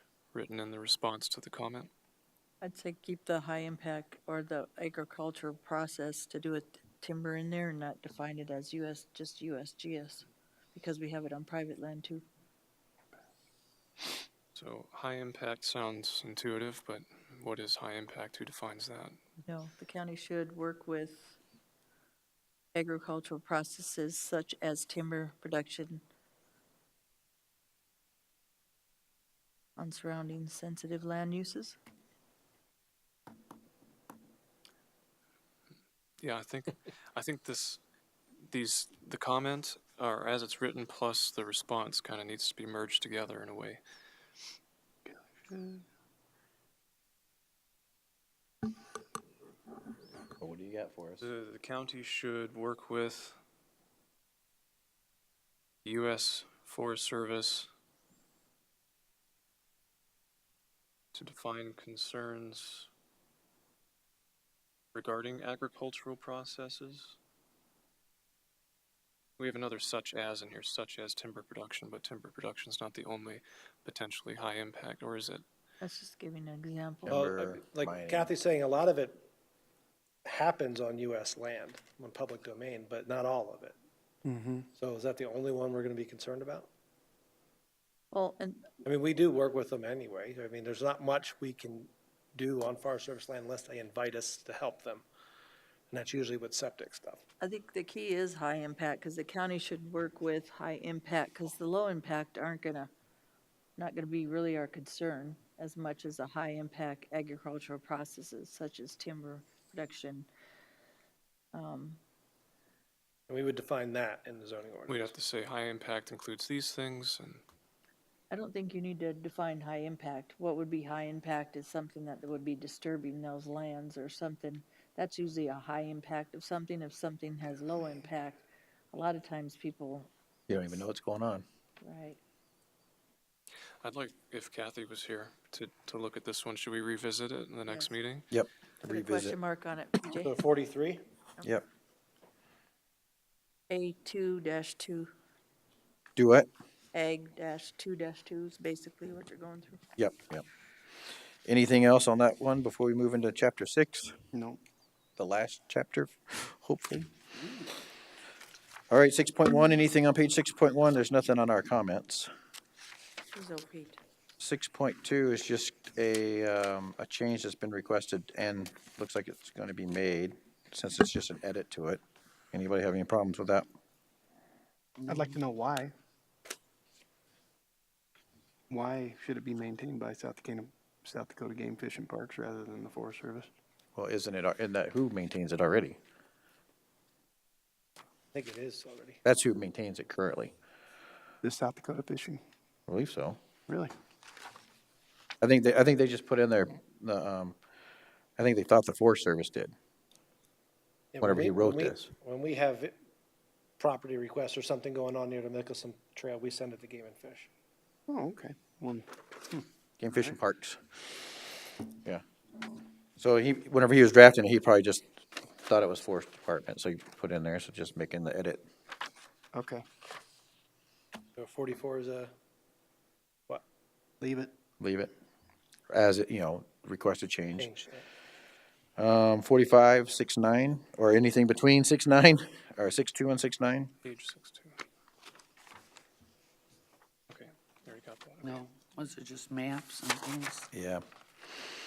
written in the response to the comment. I'd say keep the high impact or the agricultural process to do with timber in there and not define it as US, just USGS, because we have it on private land too. So high impact sounds intuitive, but what is high impact? Who defines that? No, the county should work with agricultural processes such as timber production on surrounding sensitive land uses. Yeah, I think, I think this, these, the comment, or as it's written, plus the response kind of needs to be merged together in a way. Well, What do you got for us? The, the county should work with U.S. Forest Service to define concerns regarding agricultural processes. We have another such as in here, such as timber production, but timber production is not the only potentially high impact, or is it? That's just giving an example. Well, timber, like- Like mining. Kathy's saying, a lot of it happens on US land, on public domain, but not all of it. So is that the only one we're gonna be concerned about? Well, and I mean, we do work with them anyway. I mean, there's not much we can do on Forest Service land unless they invite us to help them. And that's usually with septic stuff. I think the key is high impact, because the county should work with high impact, because the low impact aren't gonna, not gonna be really our concern as much as the high impact agricultural processes such as timber production. And we would define that in the zoning We'd ordinance. have to say high impact includes these things, and I don't think you need to define high impact. What would be high impact is something that would be disturbing those lands or something. That's usually a high impact of something, if something has low impact. A lot of times people, You don't even know what's going on. right, I'd like, if Kathy was here, to, to look at this one. Should we revisit it in the next Yes. meeting? Yep. put a question mark on it, PJ. So forty-three? Yep. A two dash two, Do it. ag dash two dash two is basically what you're going through. Yep, yep. Anything else on that one before we move into chapter six? No. The last chapter, hopefully. All right, six point one, anything on page six point one? There's nothing on our comments. She's OP'd. Six point two is just a, um, a change that's been requested and looks like it's gonna be made since it's just an edit to it. Anybody have any problems with that? I'd like to know why. Why should it be maintained by South Dakota, South Dakota Game Fish and Parks rather than the Forest Service? Well, isn't it, in that, who maintains it already? I think it is already. That's who maintains it currently. This South Dakota Fishing, I believe so. really? I think they, I think they just put in there, the, um, I think they thought the Forest Service did. Yeah, whenever when he we- wrote when we- this. When we have it- property requests or something going on near the Mickelson Trail, we send it to Game and Fish. Oh, okay. Well, Game Fish and Parks. Yeah. So he, whenever he was drafting, it, he probably just thought it was Forest Department, so he put in there, so just making the edit. okay, So forty-four is a, what, leave it. Leave it as, it you know, requested change. change? Um, forty-five, six, nine, or anything between six, nine, or six, two and six, nine? Page six two. Okay, already got that. No, was it just maps and things? Yeah.